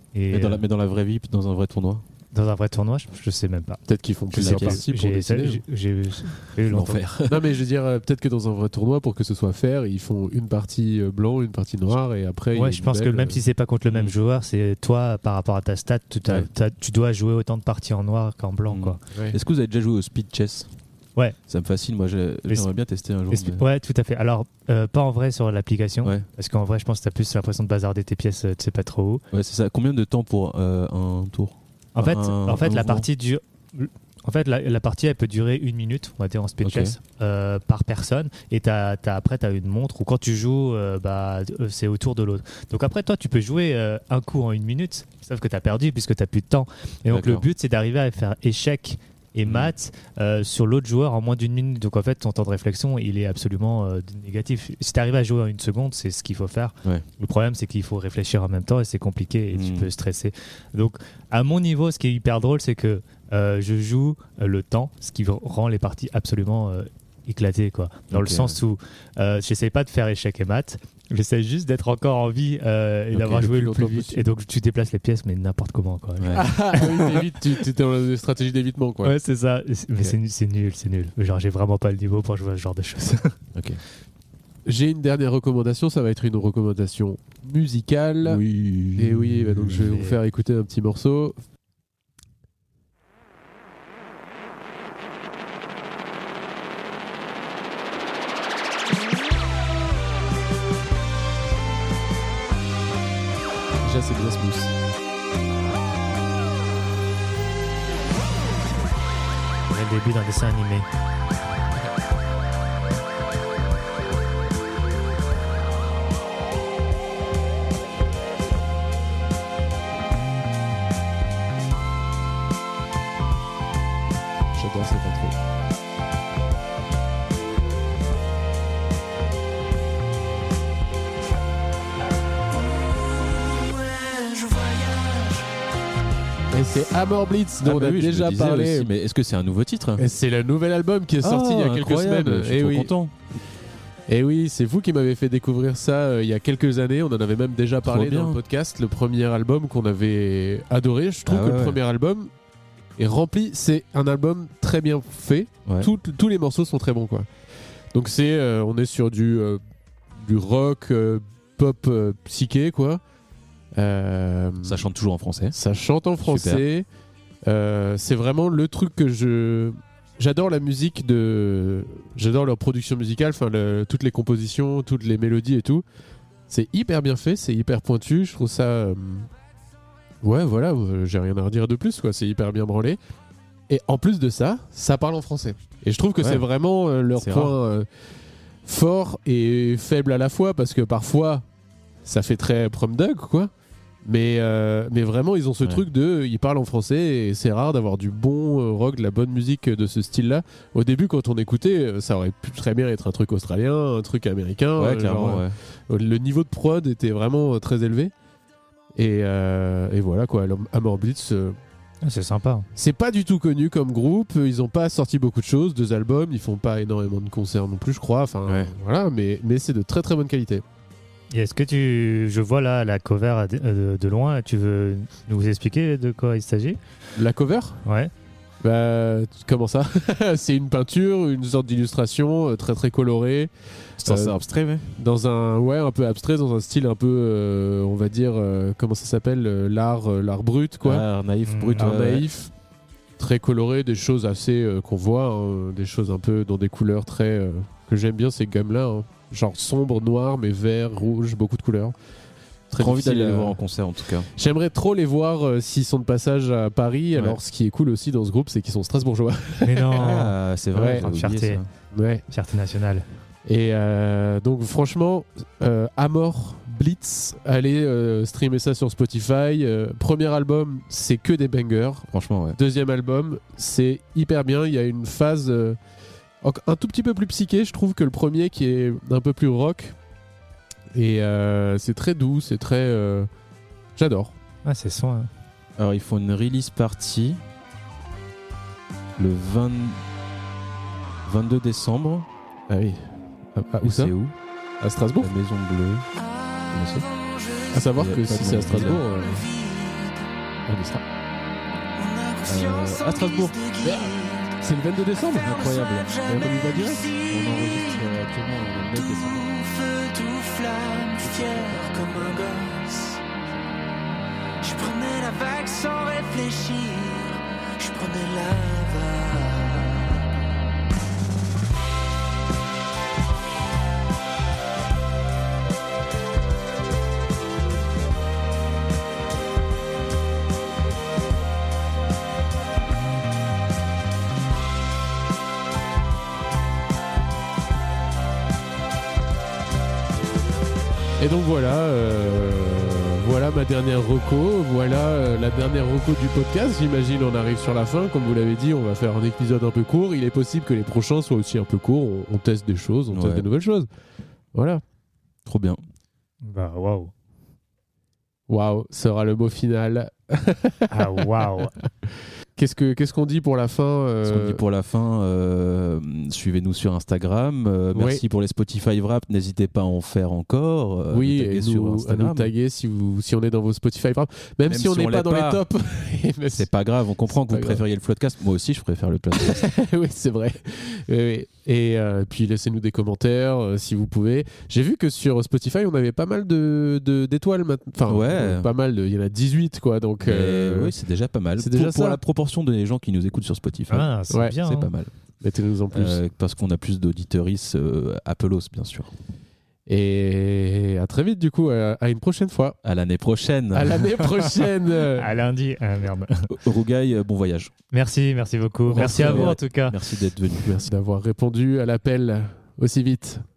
Et, Mais dans, la, euh, mais dans la vraie vie, puis dans un vrai tournoi. Dans un vrai tournoi, je, je sais même pas. Peut-être qu'ils font plusieurs sais pas. parties pour J'ai- décider. j'ai- j'ai- j'ai eu longtemps. L'enfer. Non mais je veux dire, euh, peut-être que dans un vrai tournoi, pour que ce soit fair, ils font une partie euh, blanc, une partie noire, et après. Ouais, ils je pense que mêlent, même euh, si c'est pas contre le même Mm. joueur, c'est toi par rapport à ta stat, tu, t'as- Ouais. t'as- tu dois jouer autant de parties en noir qu'en blanc, Mm. quoi. euh, ouais. Est-ce que vous avez déjà joué au speed chess Ouais. Ça me fascine. Moi, j'ai- Mais j'aimerais bien tester un jour. Et c'est- mais- Ouais, tout à fait. Alors, euh, pas en vrai sur l'application, Ouais. parce qu'en vrai, je pense que t'as plus l'impression de bazarder tes pièces, euh, tu sais pas trop où. Ouais, c'est ça. Combien de temps pour euh, un tour En fait, Un- en un fait la mouvement. partie dure. En fait, la, la partie, elle peut durer une minute, on va dire en speed Ok. chess, euh, par personne. Et t'as- t'as- après, tu as une montre où quand tu joues, euh, bah, euh, c'est au tour de l'autre. Donc après, toi, tu peux jouer euh, un coup en une minute, sauf que tu as perdu puisque tu plus de temps. Et donc, le D'accord. Hmm. but, c'est d'arriver à faire échec et mat euh, sur l'autre joueur en moins d'une minute. Donc en fait, ton temps de réflexion, il est absolument euh, négatif. Si tu arrives à jouer en une seconde, c'est ce qu'il faut faire. Ouais. Le problème, c'est qu'il faut réfléchir en même temps et c'est compliqué et tu Mm. peux stresser. Donc à mon niveau, ce qui est hyper drôle, c'est que euh, je joue euh, le temps, ce qui rend les parties absolument euh, éclatées, quoi. Dans Ok, le sens où euh, j'essaie pas de faire échec et mat, j'essaie juste d'être encore en vie euh, et Ok, d'avoir le joué plus le plus longtemps vite. possible. Et donc tu déplaces les pièces, mais n'importe comment, quoi. Ouais. Ah oui, t'évites, tu tu t'es dans la stratégie d'évitement quoi. Ouais, c'est ça. Mais Ok. c'est nu- c'est nul, c'est nul. Genre, j'ai vraiment pas le niveau pour jouer à ce genre de choses. J'ai une dernière recommandation, ça va être une recommandation musicale. Oui. Et oui, bah donc je vais vous faire écouter un petit morceau. Déjà c'est bien Ah smooth. le début d'un dessin animé. J'adore cette intro. Et c'est Amor Blitz dont Ah bah on a oui, je me déjà disais parlé. aussi, mais est-ce que c'est un nouveau titre Et C'est le nouvel album qui est sorti Ah, il y a quelques incroyable, semaines. Je suis Et trop oui, content. et Eh oui c'est vous qui m'avez fait découvrir ça euh, il y a quelques années. On en avait même déjà Trop parlé dans bien. le podcast. Le premier album qu'on avait adoré. Je trouve Ah que ouais, le ouais. premier album est rempli. C'est un album très bien fait. Ouais. Tout- tous les morceaux sont très bons. quoi. Donc c'est, euh, on est sur du, euh, du rock, euh, pop, euh, psyché. quoi. Euh, Ça chante toujours en français. ça chante en français. Euh, c'est vraiment le truc que je. J'adore la musique de. J'adore leur production musicale, enfin le- toutes les compositions, toutes les mélodies et tout. C'est hyper bien fait, c'est hyper pointu. Je trouve ça. euh, Ouais, voilà, euh, j'ai rien à redire de plus, quoi. C'est hyper bien branlé. Et en plus de ça, ça parle en français. Et je trouve que Ouais. c'est vraiment euh, leur C'est point euh, fort et faible à la fois, parce que parfois, ça fait très prom dog, quoi. Mais, euh, mais vraiment, ils ont ce Ouais. truc de. Ils parlent en français et c'est rare d'avoir du bon bon euh, rock, de la bonne musique euh, de ce style-là. Au début, quand on écoutait, euh, ça aurait pu très bien être un truc australien, un truc américain. Ouais, euh, clairement, genre, ouais. euh, Le niveau de prod était vraiment euh, très élevé. Et, euh, et voilà quoi, l'homme- Amor Blitz, euh, Ah, C'est sympa. c'est pas du tout connu comme groupe. Ils ont pas sorti beaucoup de choses, deux albums. Ils font pas énormément de concerts non plus, je crois. Enfin, Ouais. voilà, mais, mais c'est de très très bonne qualité. Et est-ce que tu. Je vois là la cover à de- euh, de loin. Tu veux nous expliquer de quoi il s'agit La cover Ouais. Bah, comment ça C'est une peinture, une sorte d'illustration euh, très très colorée. Putain, c'est Euh, abstrait, mais. dans un ouais un peu abstrait dans un style un peu euh, on va dire euh, comment ça s'appelle euh, l'art euh, l'art brut quoi Ah, naïf, Mm. brut. l'art ouais, ouais. naïf très coloré des choses assez euh, qu'on voit hein, des choses un peu dans des couleurs très euh, que j'aime bien ces gammes là genre sombre noir mais vert rouge beaucoup de couleurs très Trop envie difficile d'aller le à- voir en concert en tout cas. J'aimerais trop les voir euh, s'ils sont de passage à Paris. Ouais. Alors, ce qui est cool aussi dans ce groupe, c'est qu'ils sont strasbourgeois. Mais non Ah, c'est Ouais. vrai. j'avais oublié Fierté. ça. Ouais. Fierté nationale. Et euh, donc franchement, euh, Amor Blitz, allez euh, streamer ça sur Spotify. Euh, premier album, c'est que des bangers. Franchement, ouais. Deuxième album, c'est hyper bien. Il y a une phase euh, enc- un tout petit peu plus psyché, je trouve, que le premier qui est un peu plus rock. Et euh, c'est très doux, c'est très... euh, J'adore. Ah, c'est son. hein. Alors, ils font une release party le 20 22 décembre. Ah oui. Et où ça C'est où À Strasbourg La Maison Bleue. Bien sûr. À savoir Il y a que pas si de c'est à monde. Strasbourg, euh, on y sera. Euh, à Strasbourg. C'est le 22 décembre Incroyable. On y va direct On enregistre euh, actuellement le 9 décembre. Je prenais la vague sans réfléchir, je prenais la vague. Et donc voilà, euh, voilà ma dernière reco, voilà euh, la dernière reco du podcast. J'imagine on arrive sur la fin, comme vous l'avez dit, on va faire un épisode un peu court. Il est possible que les prochains soient aussi un peu courts. On, on teste des choses, on teste Ouais. des nouvelles choses. Voilà. Trop bien. Bah, waouh. Waouh, sera le mot final. Ah, waouh. Qu'est-ce que qu'est-ce qu'on dit pour la fin euh, Ce qu'on dit pour la fin, euh, suivez-nous sur Instagram. Euh, Ouais. merci pour les Spotify Wrap. N'hésitez pas à en faire encore. euh, à Oui, nous et taguer nous, sur à nous Instagram. taguer si, vous, si on est dans vos Spotify. Par exemple. Même, Même si on si n'est on pas l'est dans pas. les tops. Et même si- C'est pas grave, on comprend C'est que vous pas préfériez le podcast. Moi aussi, je préfère le podcast. oui, c'est vrai. Oui, oui. Et euh, puis laissez-nous des commentaires euh, si vous pouvez. J'ai vu que sur Spotify, on avait pas mal de de- d'étoiles maintenant. Enfin, Ouais. euh, pas mal. de- Il y en a 18, quoi. Donc, Mais euh, oui, c'est déjà pas mal. c'est déjà pour, pour ça. la proportion des gens qui nous écoutent sur Spotify, Ah, c'est Ouais, bien. c'est hein. pas mal. mettez-nous en plus. Euh, parce qu'on a plus d'auditeuristes euh, Apelos, bien sûr. Et à très vite, du coup, euh, à, à une prochaine fois. À l'année prochaine. À l'année prochaine. À lundi. Ah, merde. Rougaille, euh, bon voyage. Merci, merci beaucoup. Merci, Merci à vous, ouais. en tout cas. Merci d'être venu. Merci d'avoir répondu à l'appel aussi vite.